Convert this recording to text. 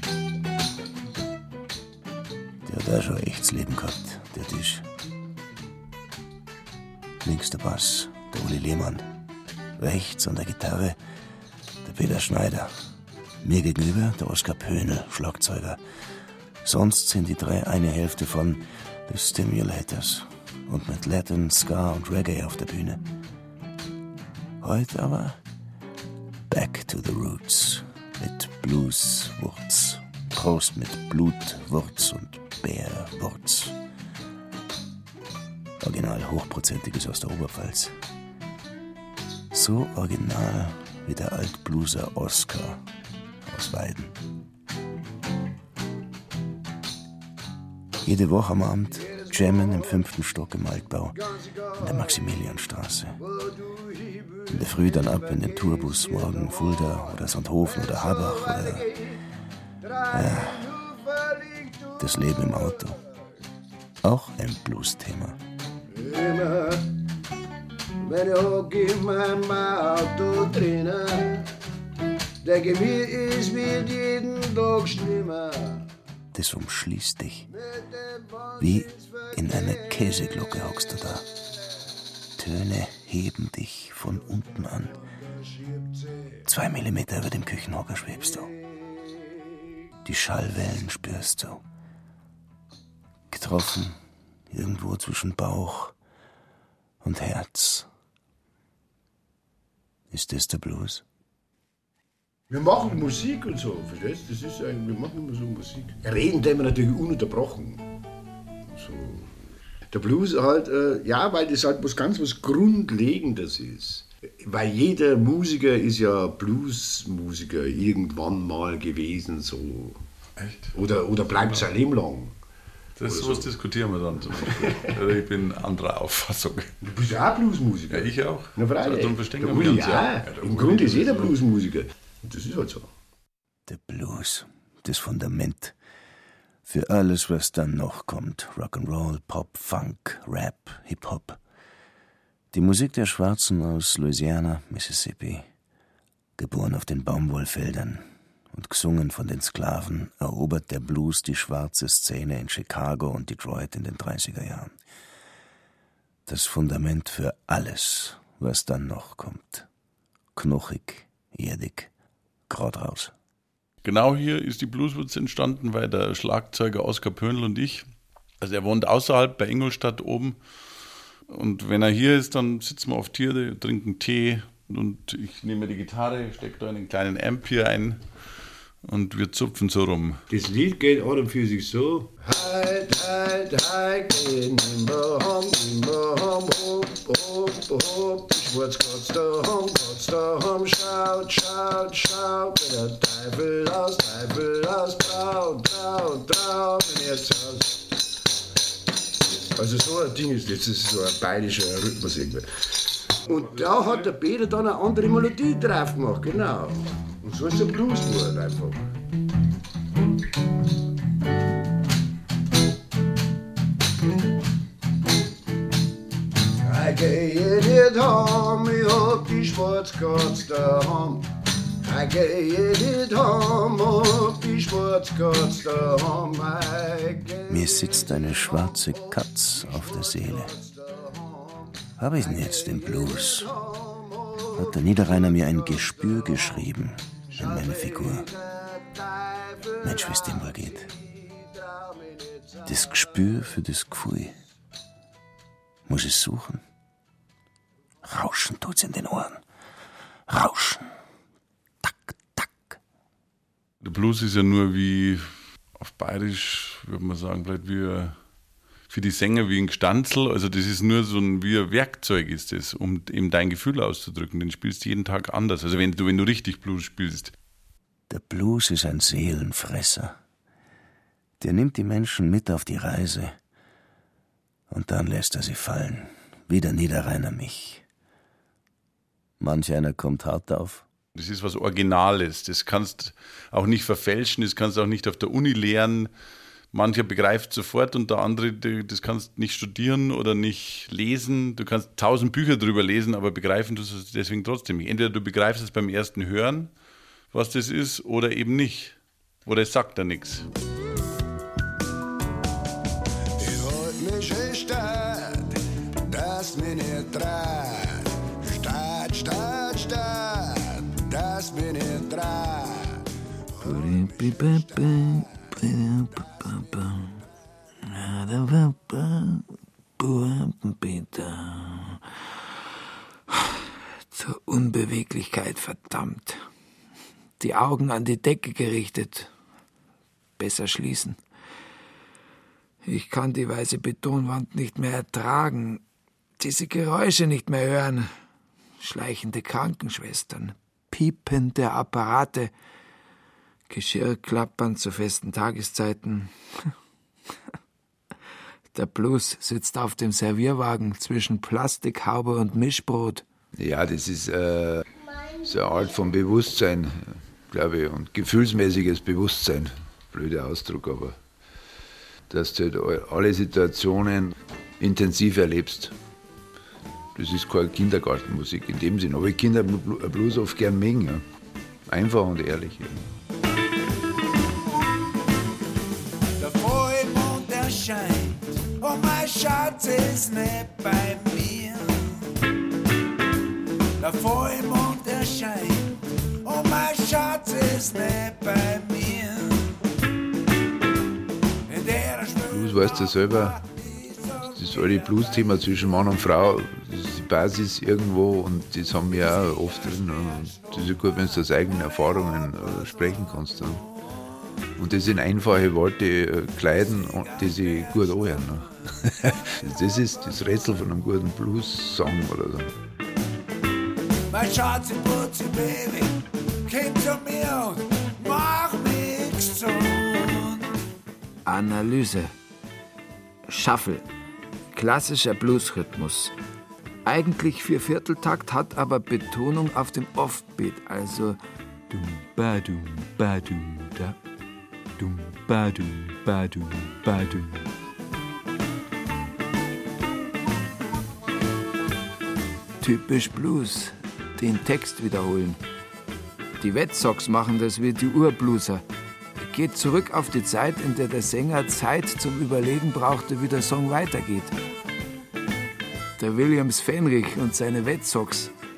Der hat auch schon echtes Leben gehabt, der Tisch. Links der Bass, der Uli Lehmann. Rechts an der Gitarre der Peter Schneider. Mir gegenüber der Oskar Pöhnel, Schlagzeuger. Sonst sind die drei eine Hälfte von The Stimulators und mit Latin, Ska und Reggae auf der Bühne. Heute aber Back to the Roots mit Blueswurz. Prost mit Blutwurz und Bärwurz. Original hochprozentiges aus der Oberpfalz. So original wie der Altblueser Oscar aus Weiden. Jede Woche am Abend jammen im fünften Stock im Altbau in der Maximilianstraße. In der Früh dann ab in den Tourbus, morgen Fulda oder Sonthofen oder Habach oder. Ja, das Leben im Auto. Auch ein Blues-Thema. Wenn ich in meinem Auto drinnen, denke mir, es wird jeden Tag schlimmer. Das umschließt dich. Wie in einer Käseglocke hockst du da. Töne heben dich von unten an. Zwei Millimeter über dem Küchenhocker schwebst du. Die Schallwellen spürst du. Getroffen irgendwo zwischen Bauch und Herz. Ist das der Blues? Wir machen Musik und so, verstehst du? Das ist ein, wir machen immer so Musik. Reden tun wir natürlich ununterbrochen. So. Der Blues halt, äh, ja, weil das halt was ganz was Grundlegendes ist. Weil jeder Musiker ist ja Bluesmusiker irgendwann mal gewesen, so. Echt? Oder, oder bleibt sein Leben lang. Das sowas diskutieren wir dann zum Beispiel. Also ich bin anderer Auffassung. Du bist ja auch Bluesmusiker. Ja, ich auch. Na, freilich. Darum verstehen wir uns ja. ja. Im Grunde ist jeder so. Bluesmusiker. Das ist halt so. Der Blues, das Fundament. Für alles, was dann noch kommt. Rock'n'Roll, Pop, Funk, Rap, Hip-Hop. Die Musik der Schwarzen aus Louisiana, Mississippi. Geboren auf den Baumwollfeldern und gesungen von den Sklaven, erobert der Blues die schwarze Szene in Chicago und Detroit in den 30er Jahren. Das Fundament für alles, was dann noch kommt. Knochig, erdig, grad raus. Genau hier ist die Blueswurz entstanden, weil der Schlagzeuger Oskar Pöhnl und ich, also er wohnt außerhalb bei Ingolstadt oben. Und wenn er hier ist, dann sitzen wir oft hier, trinken Tee und ich nehme die Gitarre, stecke da einen kleinen Amp hier ein und wir zupfen so rum. Das Lied geht an und für sich so. Halt, halt, halt, gehen immer hom, immer hom, hopp, hopp, hopp. Die Schwarzkotz da hom, Kotz da hom, schaut, schaut, schaut. Wenn der Teufel aus, Teufel aus, trau, trau, trau. Wenn er aus. Also so ein Ding ist das, das ist so ein bayerischer Rhythmus irgendwie. Und da hat der Peter dann eine andere Melodie drauf gemacht, genau. Und so ist der Blues geworden einfach. Ich gehe nicht heim, ich hab die Schwarzkatz daheim. Ich gehe nicht heim, hab die Schwarzkatz daheim. Mir sitzt eine schwarze Katz auf der Seele. Habe ich denn jetzt den Blues? Hat der Niederrheiner mir ein Gespür geschrieben in meine Figur? Es dem wohl geht. Das Gespür für das Gefühl. Muss ich suchen? Rauschen tut's in den Ohren. Rauschen. Der Blues ist ja nur wie, auf Bayerisch würde man sagen, vielleicht wie für die Sänger wie ein Gstanzel. Also das ist nur so ein, wie ein Werkzeug ist das, um eben dein Gefühl auszudrücken. Den spielst du jeden Tag anders. Also wenn du, wenn du richtig Blues spielst. Der Blues ist ein Seelenfresser. Der nimmt die Menschen mit auf die Reise und dann lässt er sie fallen, wie der Niederrheiner mich. Manch einer kommt hart auf. Das ist was Originales. Das kannst auch nicht verfälschen, das kannst auch nicht auf der Uni lernen. Mancher begreift sofort und der andere, das kannst nicht studieren oder nicht lesen. Du kannst tausend Bücher drüber lesen, aber begreifen tust du es deswegen trotzdem nicht. Entweder du begreifst es beim ersten Hören, was das ist, oder eben nicht. Oder es sagt da nichts. Ich halt mich in Stadt, das mir nicht trat. Stadt, Stadt, Stadt, das mir nicht trat. Zur Unbeweglichkeit verdammt. Die Augen an die Decke gerichtet. Besser schließen. Ich kann die weiße Betonwand nicht mehr ertragen, diese Geräusche nicht mehr hören. Schleichende Krankenschwestern, piepende Apparate, Geschirrklappern zu festen Tageszeiten. Der Blues sitzt auf dem Servierwagen zwischen Plastikhaube und Mischbrot. Ja, das ist äh, so eine Art von Bewusstsein, glaube ich, und gefühlsmäßiges Bewusstsein. Blöder Ausdruck, aber dass du halt alle Situationen intensiv erlebst. Das ist keine Kindergartenmusik in dem Sinn, aber ich Kinder Blu- Blues oft gern mögen. Ja. Einfach und ehrlich. Ja. Schatz ist nicht bei mir. Der Vollmond erscheint und mein Schatz ist nicht bei mir. Blues weißt du selber, das alte Blues-Thema zwischen Mann und Frau, das ist die Basis irgendwo und das haben wir auch oft drin. Und das ist ja gut, wenn du aus eigenen Erfahrungen äh, sprechen kannst. ja. Und das in einfache Worte äh, kleiden, und die sich gut anhören. ne. Das ist das Rätsel von einem guten Blues-Song oder so. Mein Schatz im Putzi, Baby, komm zu mir und mach nix zu. Analyse. Shuffle. Klassischer Bluesrhythmus. Eigentlich vier Vierteltakt, hat aber Betonung auf dem Offbeat, also dum ba dum ba dum da dum ba dum ba dum ba dum. Typisch Blues. Den Text wiederholen. Die Wet Sox machen das wie die Urblueser. Geht zurück auf die Zeit, in der der Sänger Zeit zum Überlegen brauchte, wie der Song weitergeht. Der Williams Fenrich und seine Wet Sox.